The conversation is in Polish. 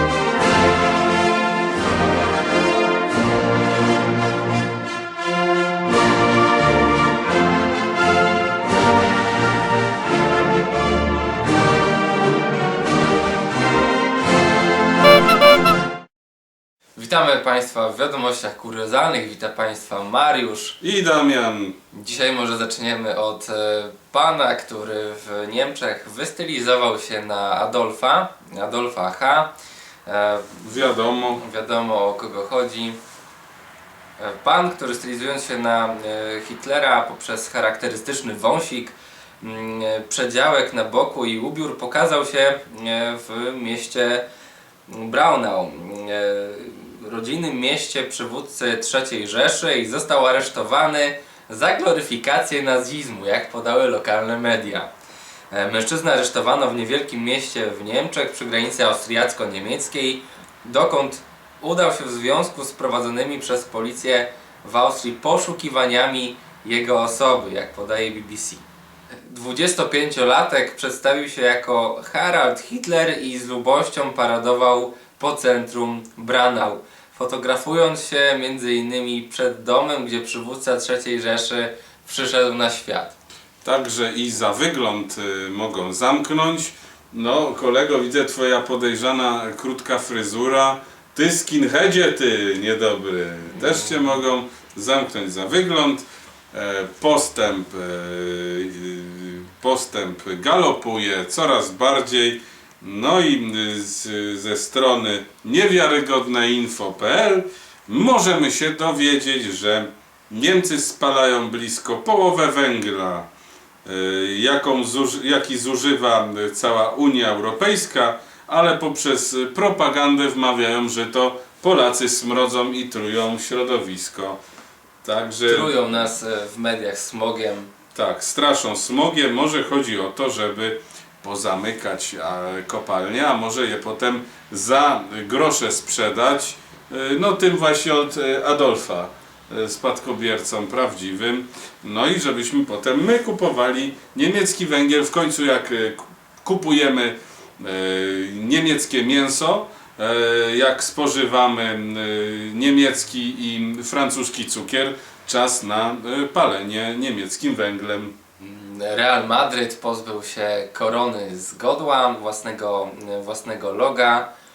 Witamy Państwa w wiadomościach kuriozalnych. Witam Państwa Mariusz. I Damian. Dzisiaj może zaczniemy od e, pana, który w Niemczech wystylizował się na Adolfa, Adolfa H. E, Wiadomo. wiadomo o kogo chodzi. E, Pan, który stylizując się na e, Hitlera poprzez charakterystyczny wąsik, mm, e, przedziałek na boku i ubiór pokazał się e, w mieście Braunau, e, rodzinnym mieście przywódcy III Rzeszy i został aresztowany za gloryfikację nazizmu, jak podały lokalne media. E, Mężczyznę aresztowano w niewielkim mieście w Niemczech przy granicy austriacko-niemieckiej, dokąd udał się w związku z prowadzonymi przez policję w Austrii poszukiwaniami jego osoby, jak podaje BBC. 25-latek przedstawił się jako Harald Hitler i z lubością paradował po centrum Branau, fotografując się m.in. przed domem, gdzie przywódca III Rzeszy przyszedł na świat. Także i za wygląd y, mogą zamknąć. No, kolego, widzę twoja podejrzana krótka fryzura. Ty skinheadzie, ty niedobry. Też cię mogą zamknąć za wygląd. E, Postęp, e, postęp galopuje coraz bardziej. No i y, z, ze strony niewiarygodneinfo.pl możemy się dowiedzieć, że Niemcy spalają blisko połowę węgla, y, jaką zuż- jaki zużywa cała Unia Europejska, ale poprzez propagandę wmawiają, że to Polacy smrodzą i trują środowisko. Także Trują nas e, w mediach smogiem. tak, straszą smogiem. Może chodzi o to, żeby pozamykać a, kopalnie, a może je potem za grosze sprzedać. y, No tym właśnie od y, Adolfa, spadkobiercą prawdziwym. No i żebyśmy potem my kupowali niemiecki węgiel. W końcu jak kupujemy niemieckie mięso, jak spożywamy niemiecki i francuski cukier, czas na palenie niemieckim węglem. Real Madryt pozbył się korony z godła, własnego, własnego loga.